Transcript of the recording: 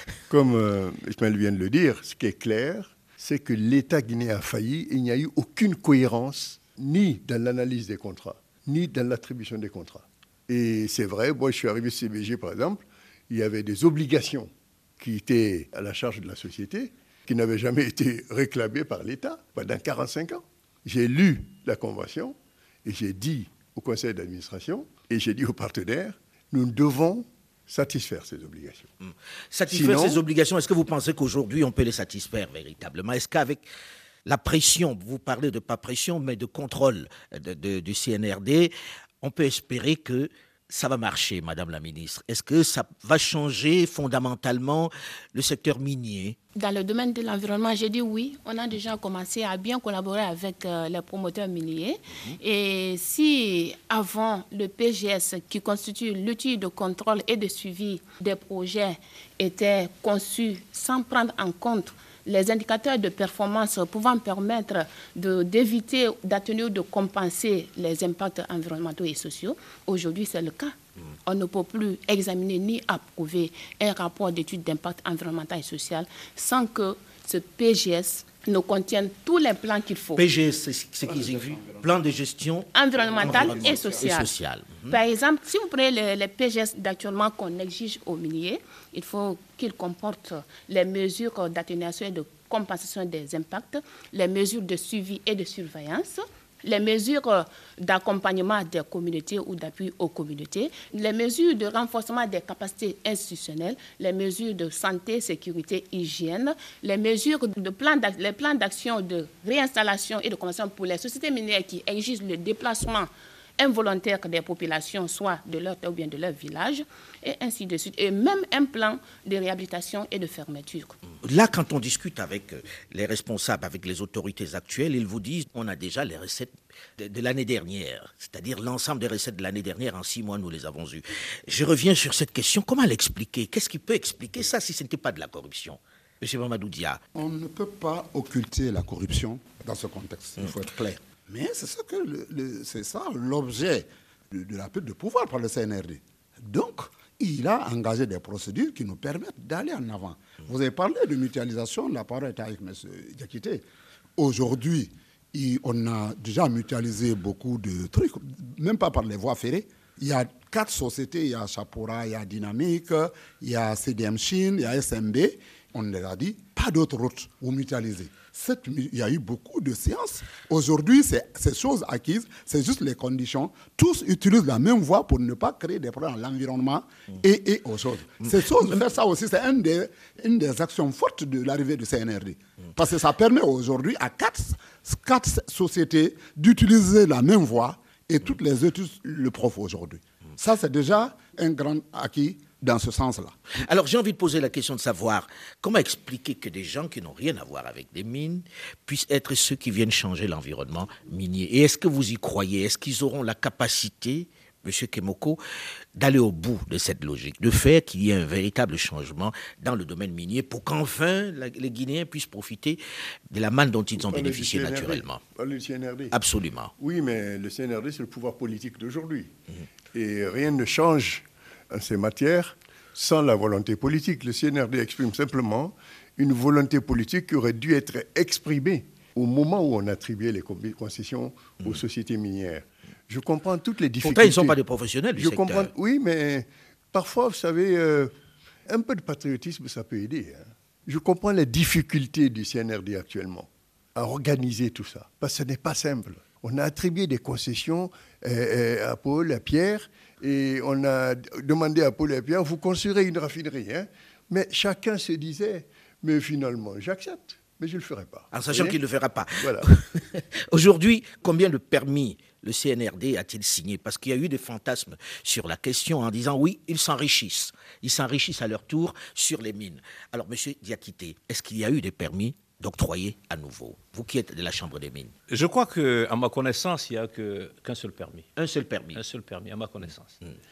Comme euh, Ismaël vient de le dire, ce qui est clair, c'est que l'État guinéen a failli et il n'y a eu aucune cohérence ni dans l'analyse des contrats, ni dans l'attribution des contrats. Et c'est vrai, moi je suis arrivé au CBG par exemple, il y avait des obligations qui étaient à la charge de la société, qui n'avaient jamais été réclamées par l'État pendant 45 ans. J'ai lu la convention et j'ai dit au conseil d'administration et j'ai dit aux partenaires, nous devons satisfaire ces obligations. Satisfaire Sinon- ces obligations, est-ce que vous pensez qu'aujourd'hui on peut les satisfaire véritablement? Est-ce qu'avec la pression, vous parlez de pas pression, mais de contrôle de- de- du CNRD, on peut espérer que ça va marcher, Madame la Ministre Est-ce que ça va changer fondamentalement le secteur minier? Dans le domaine de l'environnement, j'ai dit oui. On a déjà commencé à bien collaborer avec euh, les promoteurs miniers. Et si avant le PGS, qui constitue l'outil de contrôle et de suivi des projets, était conçu sans prendre en compte les indicateurs de performance pouvant permettre d'éviter, d'atténuer ou de compenser les impacts environnementaux et sociaux, aujourd'hui c'est le cas. On ne peut plus examiner ni approuver un rapport d'étude d'impact environnemental et social sans que ce PGS ne contienne tous les plans qu'il faut. PGS, c'est ce qu'ils ont vu Plan de gestion environnemental et environnementale social. et sociale. Mhm. Par exemple, si vous prenez les, les PGS d'actuellement qu'on exige aux miniers, il faut qu'ils comportent les mesures d'atténuation et de compensation des impacts, les mesures de suivi et de surveillance, les mesures euh, d'accompagnement des communautés ou d'appui aux communautés, les mesures de renforcement des capacités institutionnelles, les mesures de santé, sécurité, hygiène, les mesures de plan les plans d'action de réinstallation et de conversion pour les sociétés minières qui exigent le déplacement involontaire des populations, soit de leur terre ou bien de leur village, et ainsi de suite. Et même un plan de réhabilitation et de fermeture. Là, quand on discute avec euh, les responsables, avec les autorités actuelles, ils vous disent on a déjà les recettes de, de l'année dernière, c'est-à-dire l'ensemble des recettes de l'année dernière, en six mois, nous les avons eues. Je reviens sur cette question. Comment l'expliquer? Qu'est-ce qui peut expliquer ça si ce n'était pas de la corruption? Monsieur Mamadou Dia. On ne peut pas occulter la corruption dans ce contexte, il faut être clair. Mais c'est ça que le- c'est ça l'objet de, la perte de pouvoir par le CNRD. Donc, il a engagé des procédures qui nous permettent d'aller en avant. Vous avez parlé de mutualisation, la parole est avec M. Diakité. Aujourd'hui, on a déjà mutualisé beaucoup de trucs, même pas par les voies ferrées. Il y a quatre sociétés, il y a Chapora, il y a Dynamique, il y a CDM Chine, il y a SMB. On leur a dit, pas d'autres routes, vous mutualisez. Cette il y a eu beaucoup de séances. Aujourd'hui, c'est ces choses acquises, c'est juste les conditions. Tous utilisent la même voie pour ne pas créer des problèmes à l'environnement et, aux choses. Ces choses, ça aussi, c'est une des, actions fortes de l'arrivée du CNRD. Parce que ça permet aujourd'hui à quatre, quatre sociétés d'utiliser la même voie et toutes les autres le prof aujourd'hui. Ça, c'est déjà un grand acquis dans ce sens-là. Alors j'ai envie de poser la question de savoir comment expliquer que des gens qui n'ont rien à voir avec des mines puissent être ceux qui viennent changer l'environnement minier. Et est-ce que vous y croyez? Est-ce qu'ils auront la capacité, Monsieur Kemoko, d'aller au bout de cette logique, de faire qu'il y ait un véritable changement dans le domaine minier pour qu'enfin les Guinéens puissent profiter de la manne dont ils ont bénéficié naturellement? Du CNRD. Absolument. Oui, mais le CNRD, c'est le pouvoir politique d'aujourd'hui. Et rien ne change en ces matières sans la volonté politique. Le CNRD exprime simplement une volonté politique qui aurait dû être exprimée au moment où on attribuait les con- concessions aux sociétés minières. Je comprends toutes les difficultés. Pourtant, ils ne sont pas des professionnels du Je secteur. comprends, oui, mais parfois, vous savez, euh, un peu de patriotisme, ça peut aider. hein. Je comprends les difficultés du CNRD actuellement à organiser tout ça, parce que ce n'est pas simple. On a attribué des concessions à Paul, à Pierre, et on a demandé à Paul et à Pierre, vous construirez une raffinerie. hein. Mais chacun se disait, mais finalement, j'accepte, mais je ne le ferai pas. En sachant qu'il ne le fera pas. Voilà. Aujourd'hui, combien de permis le CNRD a-t-il signé? Parce qu'il y a eu des fantasmes sur la question en disant oui, ils s'enrichissent. Ils s'enrichissent à leur tour sur les mines. Alors, monsieur Diakité, est-ce qu'il y a eu des permis? D'octroyer à nouveau Vous qui êtes de la Chambre des mines. Je crois qu'à ma connaissance, il n'y a que- qu'un seul permis. Un seul permis. Un seul permis, à ma connaissance.